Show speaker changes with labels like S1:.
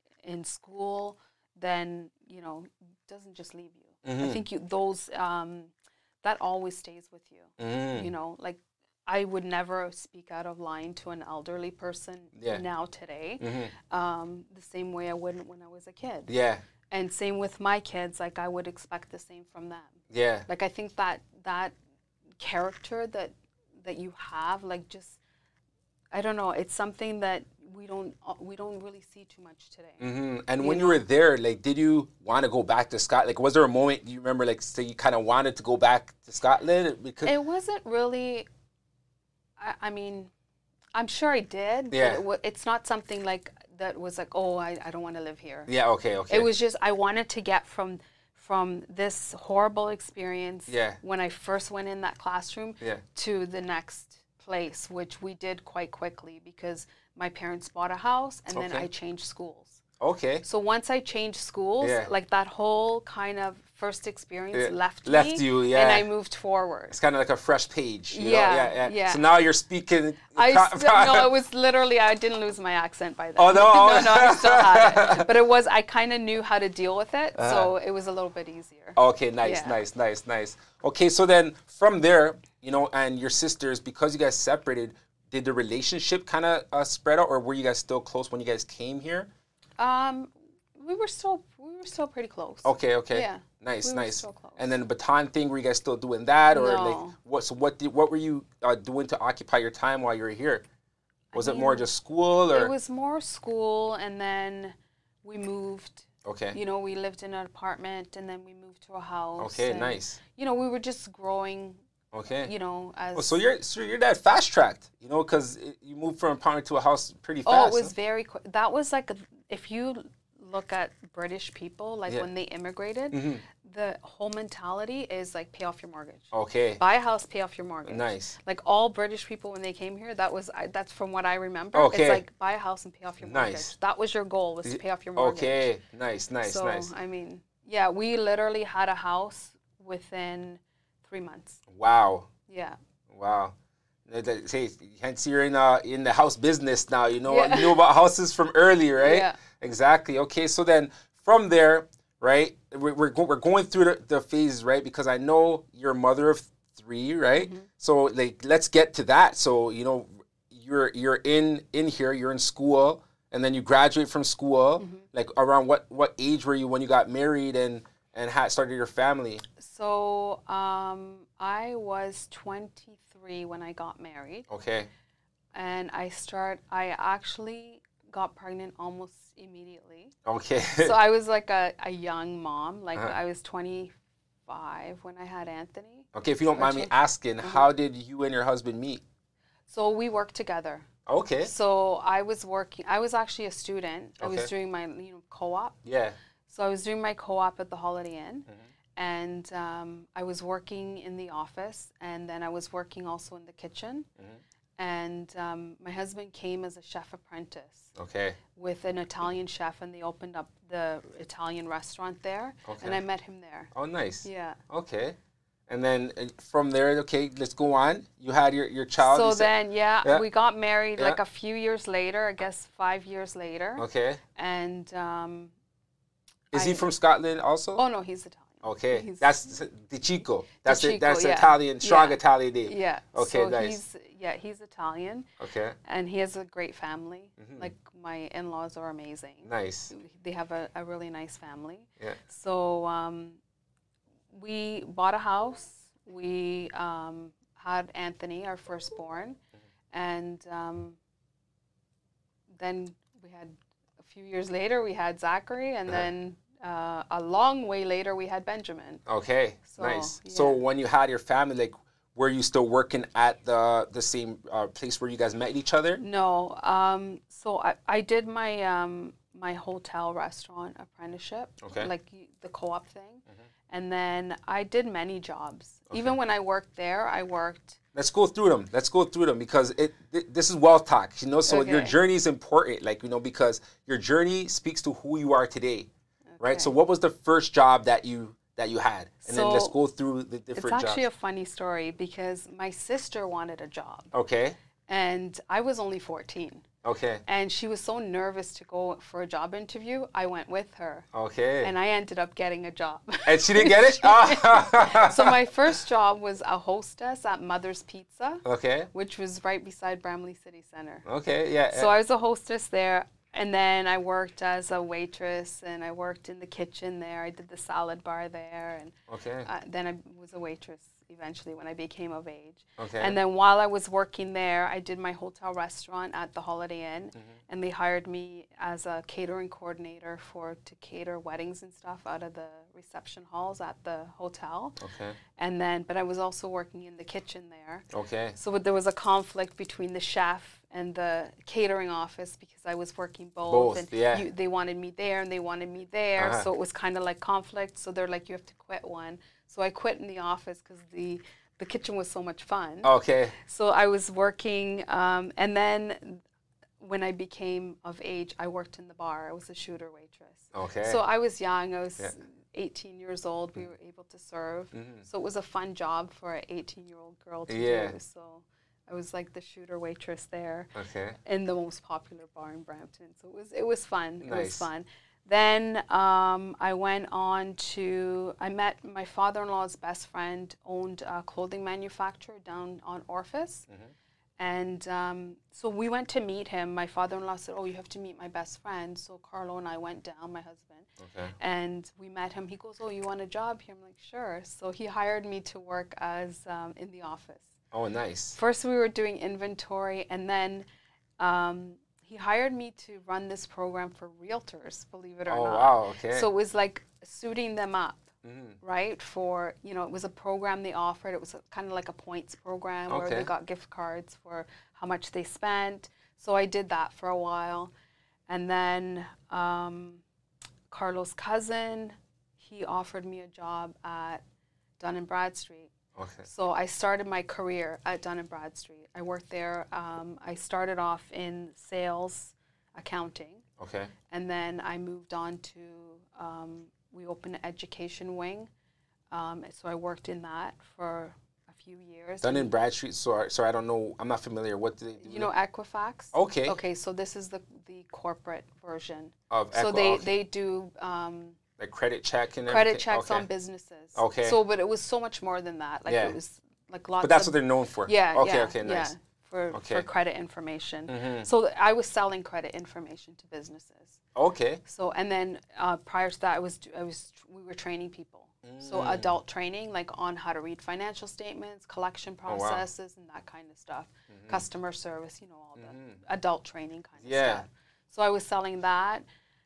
S1: in school, then you know doesn't just leave you.
S2: Mm-hmm.
S1: I think you those um, that always stays with you.
S2: Mm.
S1: You know, like I would never speak out of line to an elderly person
S2: Yeah.
S1: now today,
S2: Mhm.
S1: um, the same way I wouldn't when I was a kid.
S2: Yeah,
S1: And same with my kids, like I would expect the same from them.
S2: yeah,
S1: Like I think that that character that that you have, like just I don't know, it's something that we don't uh, we don't really see too much today.
S2: hmm And when you were there, like, did you want to go back to Scotland? Like, was there a moment you remember, like, so you kind of wanted to go back to Scotland because?
S1: It wasn't really. I, I mean, I'm sure I did.
S2: Yeah.
S1: But it, it's not something like that was like, oh, I, I don't want to live here.
S2: yeah. Okay. Okay.
S1: It was just I wanted to get from from this horrible experience
S2: Yeah.
S1: when I first went in that classroom
S2: Yeah.
S1: to the next place, which we did quite quickly because my parents bought a house and then I changed schools.
S2: okay.
S1: So once I changed schools,
S2: Yeah.
S1: like that whole kind of first experience
S2: Yeah,
S1: left
S2: left
S1: me,
S2: you, yeah. and.
S1: I moved forward.
S2: It's kind of like a fresh page. You
S1: Yeah,
S2: Know? Yeah, yeah.
S1: yeah.
S2: So now you're speaking.
S1: I still, no, it was literally I didn't lose my accent by then.
S2: Oh, no?
S1: no, no, I still had it. But it was I kind of knew how to deal with it, so uh-huh. it was a little bit easier.
S2: Okay, nice, nice, nice, nice. Okay, so then from there, you know, and your sisters, because you guys separated, did the relationship kind of uh, spread out, or were you guys still close when you guys came here?
S1: Um, we were still we were still pretty close.
S2: Okay, okay.
S1: Yeah,
S2: Nice,
S1: we
S2: nice. And then the baton thing, were you guys still doing that, or like what? So what did what were you uh, doing to occupy your time while you were here? Was it more just school, or
S1: It was more school, and then we moved.
S2: okay?
S1: You know, we lived in an apartment, and then we moved to a house.
S2: Okay,
S1: and,
S2: nice.
S1: You know, we were just growing.
S2: Okay.
S1: You know, as
S2: Oh, so you're so you're that fast tracked, you know, because you moved from apartment to a house pretty fast.
S1: Oh, it was
S2: huh?
S1: very quick. That was like, a, if you look at British people, like
S2: Yeah.
S1: when they immigrated,
S2: Mhm.
S1: the whole mentality is like pay off your mortgage.
S2: Okay.
S1: Buy a house, pay off your mortgage.
S2: Nice.
S1: Like all British people when they came here, that was I, that's from what I remember.
S2: Okay.
S1: It's like buy a house and pay off your mortgage.
S2: Nice.
S1: That was your goal was to pay off your mortgage.
S2: Okay. Nice. Nice.
S1: so
S2: nice.
S1: I mean, yeah, we literally had a house within three months.
S2: Wow.
S1: Yeah.
S2: Wow. Say, hence you're in uh, in the house business now. You know
S1: Yeah.
S2: you know about houses from early, right?
S1: Yeah.
S2: Exactly. Okay. So then from there, right? We're we're, go- we're going through the, the phases, right? Because I know you're a mother of three, right?
S1: Mm-hmm.
S2: So like, let's get to that. So you know, you're you're in in here. You're in school, and then you graduate from school.
S1: Mm-hmm.
S2: Like around what what age were you when you got married and and had started your family?
S1: So um, I was 23 when I got married.
S2: Okay.
S1: and I start I actually got pregnant almost immediately.
S2: Okay.
S1: So I was like a, a young mom. Like
S2: Uh-huh.
S1: I was 25 when I had Anthony.
S2: Okay, if you don't mind me asking, how did you and your husband meet?
S1: So we worked together.
S2: Okay.
S1: So I was working I was actually a student.
S2: Okay.
S1: I was doing my you know co-op.
S2: Yeah.
S1: So I was doing my co-op at the Holiday Inn.
S2: Mm-hmm.
S1: And um, I was working in the office, and then I was working also in the kitchen.
S2: Mm-hmm.
S1: And um, my husband came as a chef apprentice.
S2: Okay.
S1: with an Italian chef, and they opened up the Italian restaurant there, and I met him there.
S2: Oh, nice.
S1: Yeah.
S2: Okay. And then uh, from there, okay, let's go on. You had your, your child.
S1: So
S2: you
S1: then, yeah,
S2: Yeah.
S1: we got married like a few years later. I guess five years later,
S2: Okay.
S1: and um,
S2: Is he from Scotland also?
S1: Oh no, he's Italian.
S2: okay,
S1: he's-
S2: that's the Chico. That's the,
S1: Chico,
S2: that's
S1: yeah.
S2: Italian, strong
S1: Yeah.
S2: Italian name.
S1: Yeah.
S2: Okay,
S1: so
S2: nice.
S1: He's, yeah, he's Italian,
S2: Okay,
S1: and he has a great family.
S2: Mm-hmm.
S1: Like my in-laws are amazing.
S2: nice.
S1: They have a, a really nice family.
S2: Yeah.
S1: So um, we bought a house. We um, had Anthony, our firstborn,
S2: Mm-hmm.
S1: and um, then we had few years later we had Zachary, and
S2: Uh-huh.
S1: then uh, a long way later we had Benjamin.
S2: Okay,
S1: So,
S2: nice. So when you had your family, like, were you still working at the the same uh, place where you guys met each other?
S1: No, um, so I, I did my um, my hotel restaurant apprenticeship,
S2: Okay. Mm-hmm.
S1: like the co-op thing, and then I did many jobs. Even when I worked there, I worked.
S2: Let's go through them. Let's go through them because it th- this is wealth talk, you know. So your journey is important, like you know, because your journey speaks to who you are today, right? So what was the first job that you that you had, and then let's go through the different.
S1: It's actually
S2: jobs.
S1: a funny story because my sister wanted a job,
S2: okay,
S1: and I was only fourteen,
S2: okay,
S1: and she was so nervous to go for a job interview. I went with her,
S2: okay.
S1: and I ended up getting a job.
S2: And she didn't get it. Ah.
S1: so my first job was a hostess at Mother's Pizza.
S2: okay,
S1: which was right beside Bramalea City Center.
S2: okay, yeah.
S1: So I was a hostess there, and then I worked as a waitress, and I worked in the kitchen there. I did the salad bar there, and
S2: okay,
S1: uh, then I was a waitress eventually when I became of age.
S2: okay.
S1: And then while I was working there, I did my hotel restaurant at the Holiday Inn,
S2: Mm-hmm.
S1: and they hired me as a catering coordinator for to cater weddings and stuff out of the reception halls at the hotel.
S2: okay,
S1: And then, but I was also working in the kitchen there.
S2: okay,
S1: So there was a conflict between the chef and the catering office because I was working both.
S2: Both,
S1: and
S2: yeah.
S1: you, they wanted me there and they wanted me there.
S2: Uh-huh.
S1: So it was kind of like conflict. So they're like, you have to quit one. So I quit in the office because the, the kitchen was so much fun.
S2: okay,
S1: So I was working, um, and then when I became of age, I worked in the bar. I was a shooter waitress.
S2: okay.
S1: So I was young. I was
S2: Yeah.
S1: 18 years old. We were able to serve.
S2: Mhm.
S1: So it was a fun job for an 18 year old girl to
S2: Yeah.
S1: do. So I was like the shooter waitress there
S2: okay,
S1: in the most popular bar in Brampton. So it was it was fun. It
S2: Nice.
S1: was fun. Then um, I went on to I met my father-in-law's best friend owned a clothing manufacturer down on Orfus.
S2: Mm-hmm.
S1: And um, so we went to meet him. My father-in-law said, "Oh, you have to meet my best friend." So Carlo and I went down, my husband,
S2: okay,
S1: and we met him. He goes, "Oh, you want a job here?" I'm like, "Sure." So he hired me to work as um, in the office.
S2: oh, nice.
S1: First, we were doing inventory, and then um, he hired me to run this program for realtors. Believe it or
S2: Oh,
S1: not.
S2: wow, okay.
S1: So it was like suiting them up,
S2: Mhm.
S1: right? For you know, it was a program they offered. It was kind of like a points program where they got gift cards for how much they spent. So I did that for a while, and then um, Carlo's cousin, he offered me a job at Dun and Bradstreet.
S2: Okay,
S1: So I started my career at Dun and Bradstreet. I worked there. Um, I started off in sales, accounting,
S2: okay,
S1: and then I moved on to um, we opened an education wing. Um, so I worked in that for a few years.
S2: Dun and Bradstreet. So, so I don't know. I'm not familiar. What do they do?
S1: you know Equifax.
S2: Okay.
S1: Okay, so this is the the corporate version.
S2: Of
S1: so they
S2: okay.
S1: they do. Um,
S2: like credit check and
S1: credit
S2: everything?
S1: checks
S2: okay.
S1: on businesses.
S2: Okay.
S1: So, but it was so much more than that. Like
S2: Yeah.
S1: it was like lots.
S2: But that's what they're known for.
S1: Yeah.
S2: Okay.
S1: yeah,
S2: okay. Nice.
S1: Yeah, for
S2: Okay.
S1: for credit information.
S2: Mhm.
S1: So I was selling credit information to businesses.
S2: Okay.
S1: So and then uh, prior to that, I was I was we were training people. So
S2: Mm.
S1: adult training, like on how to read financial statements, collection
S2: Oh, wow.
S1: processes, and that kind of stuff. Customer service, you know, all the
S2: Mhm.
S1: adult training kind of
S2: Yeah.
S1: stuff. So I was selling that.